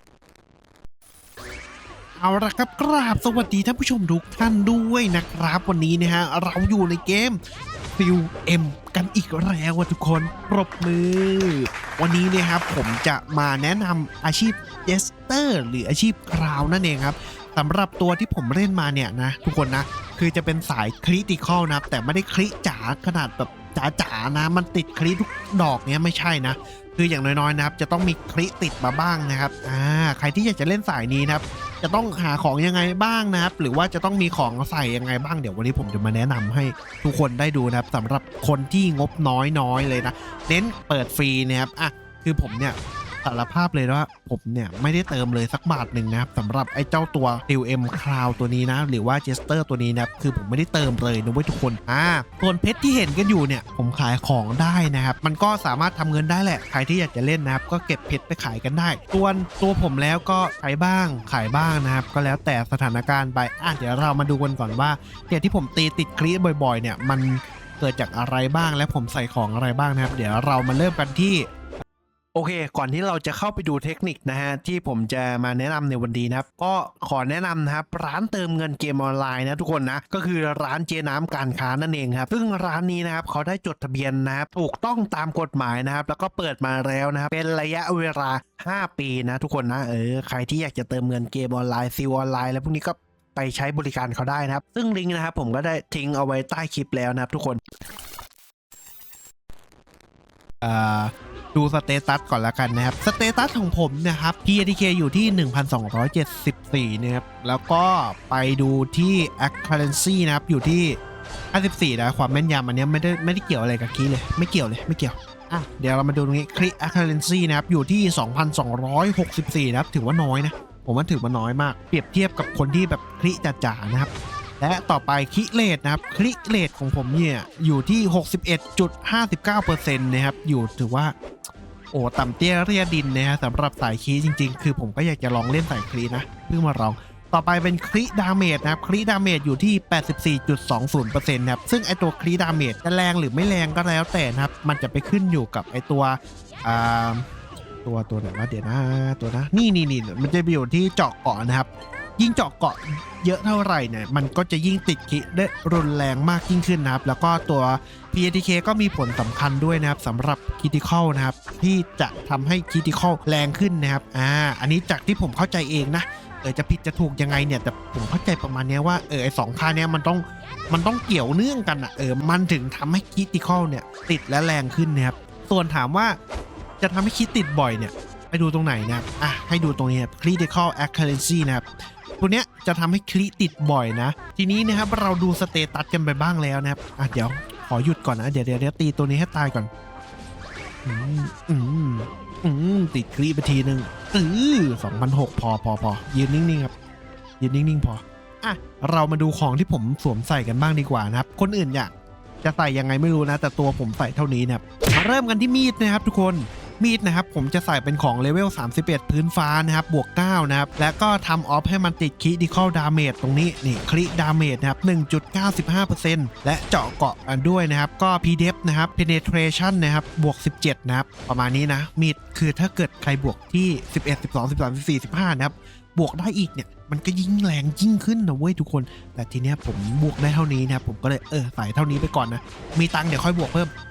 เอาละครับกราบสวัสดีท่านผู้ชมทุกท่านด้วยนะครับ วันนี้นะฮะ เราอยู่ในเกมฟิวเอ็มกันอีกแล้วทุกคนปรบมือ วันนี้นะครับผมจะมาแนะนำอาชีพเจสเตอร์ หรืออาชีพคราวนั่นเองครับ สำหรับตัวที่ผมเล่นมาเนี่ยนะ ทุกคนนะ คือจะเป็นสายคริติคอลนะครับ แต่ไม่ได้คริจ๋าขนาดแบบจ๋าๆนะ มันติดคริทุกดอกเนี้ยไม่ใช่นะคืออย่างน้อยๆนะครับ จะต้องมีคริติดมาบ้างนะครับอ่าใครที่อยากจะเล่นสายนี้นะครับ จะต้องหาของยังไงบ้างนะครับ หรือว่าจะต้องมีของใส่ยังไงบ้างเดี๋ยววันนี้ผมจะมาแนะนำให้ทุกคนได้ดูนะครับสำหรับคนที่งบน้อยๆเลยนะเน้นเปิดฟรีนะครับอะคือผมเนี่ย สารภาพเลยว่าผมเนี่ยไม่ได้เติมเลยสักบาทหนึ่งนะครับสำหรับไอ้เจ้าตัว DM Cloud ตัวนี้นะ หรือว่า Jester ตัวนี้นะคือผมไม่ได้เติมเลยนะเว้ยทุกคนอ่าส่วนเพชรที่เห็นกันอยู่เนี่ยผมขายของได้นะครับ มันก็สามารถทำเงินได้แหละ ใครที่อยากจะเล่นนะครับ ก็เก็บเพชรไปขายกันได้ส่วนตัวผมแล้วก็ขายบ้างขายบ้างนะครับ ก็แล้วแต่สถานการณ์ไปอะเดี๋ยวเรามาดูกันก่อนว่าเนี่ยที่ผมตีติดคลีบ่อยๆ เนี่ยมันเกิดจากอะไรบ้างและผมใส่ของอะไรบ้างนะครับ เดี๋ยวเรามาเริ่มกันที่ โอเค ก่อนที่เราจะเข้าไปดูเทคนิคนะฮะที่ผมจะมาแนะนำในวันนี้นะครับ ก็ขอแนะนำนะครับร้านเติมเงินเกมออนไลน์นะทุกคนนะก็คือร้านเจน้ำการค้านั่นเองครับซึ่งร้านนี้นะครับเขาได้จดทะเบียนนะครับถูกต้องตามกฎหมายนะครับ แล้วก็เปิดมาแล้วนะครับเป็นระยะเวลา 5 ปีนะทุกคนนะเออใครที่อยากจะเติมเงินเกมออนไลน์ซิลออนไลน์แล้วพวกนี้ก็ไปใช้บริการเขาได้นะครับ ซึ่งลิงก์นะครับผมก็ได้ทิ้งเอาไว้ใต้คลิปแล้วนะครับทุกคนอ่า ดูสเตตัสก่อนละกันนะครับ สเตตัสของผมนะครับ PATK อยู่ที่ 1274 นะครับ แล้วก็ไปดูที่ Accuracy นะครับ อยู่ที่ 54 นะ ความแม่นยำอันนี้ไม่ได้ไม่ได้เกี่ยวอะไรกับคีเลย ไม่เกี่ยวเลย ไม่เกี่ยวอะเดี๋ยวเรามาดูตรงนี้คลิ Accuracy นะครับ อยู่ที่ 2264 นะครับ ถือว่าน้อยนะ ผมว่าถือว่าน้อยมาก เปรียบเทียบกับคนที่แบบคลิจ๋าๆนะครับ และต่อไปคิเลทนะครับคลิเลทของผมเนี่ยอยู่ที่ 61.59%นะครับอยู่ถือว่าโอ้ต่ำเตี้ยเรียดินนะฮะสำหรับสายคีจริง ๆ คือผมก็อยากจะลองเล่นสายคีนะเพิ่งมาลอง ต่อไปเป็นคลีดาเมจนะครับคลีดาเมจอยู่ที่ 84.20%นะครับซึ่งไอตัวคลีดาเมจจะแรงหรือไม่แรงก็แล้วแต่นะครับมันจะไปขึ้นอยู่กับไอตัวอ่าตัวตัวไหนวะเดี๋ยวนะตัวนะนี่นี่นี่มันจะไปอยู่ที่เจาะเกาะนะครับ ยิ่งเจาะเกาะเยอะเท่าไหร่เนี่ยมันก็จะยิ่งติดคิได้รุนแรงมากยิ่งขึ้นนะครับ แล้วก็ตัว PATK ก็มีผลสำคัญด้วยนะครับสำหรับ Critical นะครับ ที่จะทำให้ Critical แรงขึ้นนะครับอ่าอันนี้จากที่ผมเข้าใจเองนะเออจะผิดจะถูกยังไงเนี่ยแต่ผมเข้าใจประมาณนี้ว่าเออไอสองค่าเนี้ยมันต้องมันต้องเกี่ยวเนื่องกันอะเออมันถึงทำให้ Critical เนี่ยติดและแรงขึ้นนะครับส่วนถามว่าจะทำให้คิดติดบ่อยเนี่ย ไปดูตรงไหนนะครับอะให้ดูตรงนี้ครับ critical accuracy นะครับตัวเนี้ยจะทำให้คลิติดบ่อยนะ ทีนี้นะครับเราดูสเตตัสกันไปบ้างแล้วนะครับอะเดี๋ยวขอหยุดก่อนนะ เดี๋ยวเดี๋ยวยวตีตัวนี้ให้ตายก่อนอืมอืมอืมติดคลิไปทีหนึ่งเออสองพันหกพอพอพอยืนนิ่งๆครับยืนนิ่งๆพออะเรามาดูของที่ผมสวมใส่กันบ้างดีกว่านะครับ คนอื่นอยากจะใส่ยังไงไม่รู้นะ แต่ตัวผมใส่เท่านี้นะครับมาเริ่มกันที่มีดนะครับทุกคน มีดนะครับผมจะใส่เป็นของเลเวล 31 พื้นฟ้านะครับบวก 9 นะครับ แล้วก็ทำออฟให้มันติดค r ดิคอลดาเมจตรงนี้นี่คริดาเมจนะครับ 1.95%และเจาะเกาะกันด้วยนะครับ ก็ PDF นะครับ penetration นะครับบวก 17 นะครับ ประมาณนี้นะ มีดคือถ้าเกิดใครบวกที่ 11 12 13 14 15 นะครับ บวกได้อีกเนี่ยมันก็ยิ่งแรงยิ่งขึ้นนะเว้ยทุกคน แต่ทีเนี้ยผมบวกได้เท่านี้นะครับผมก็เลยเออใส่เท่านี้ไปก่อนนะมีตังค์เดี๋ยวค่อยบวกเพิ่ม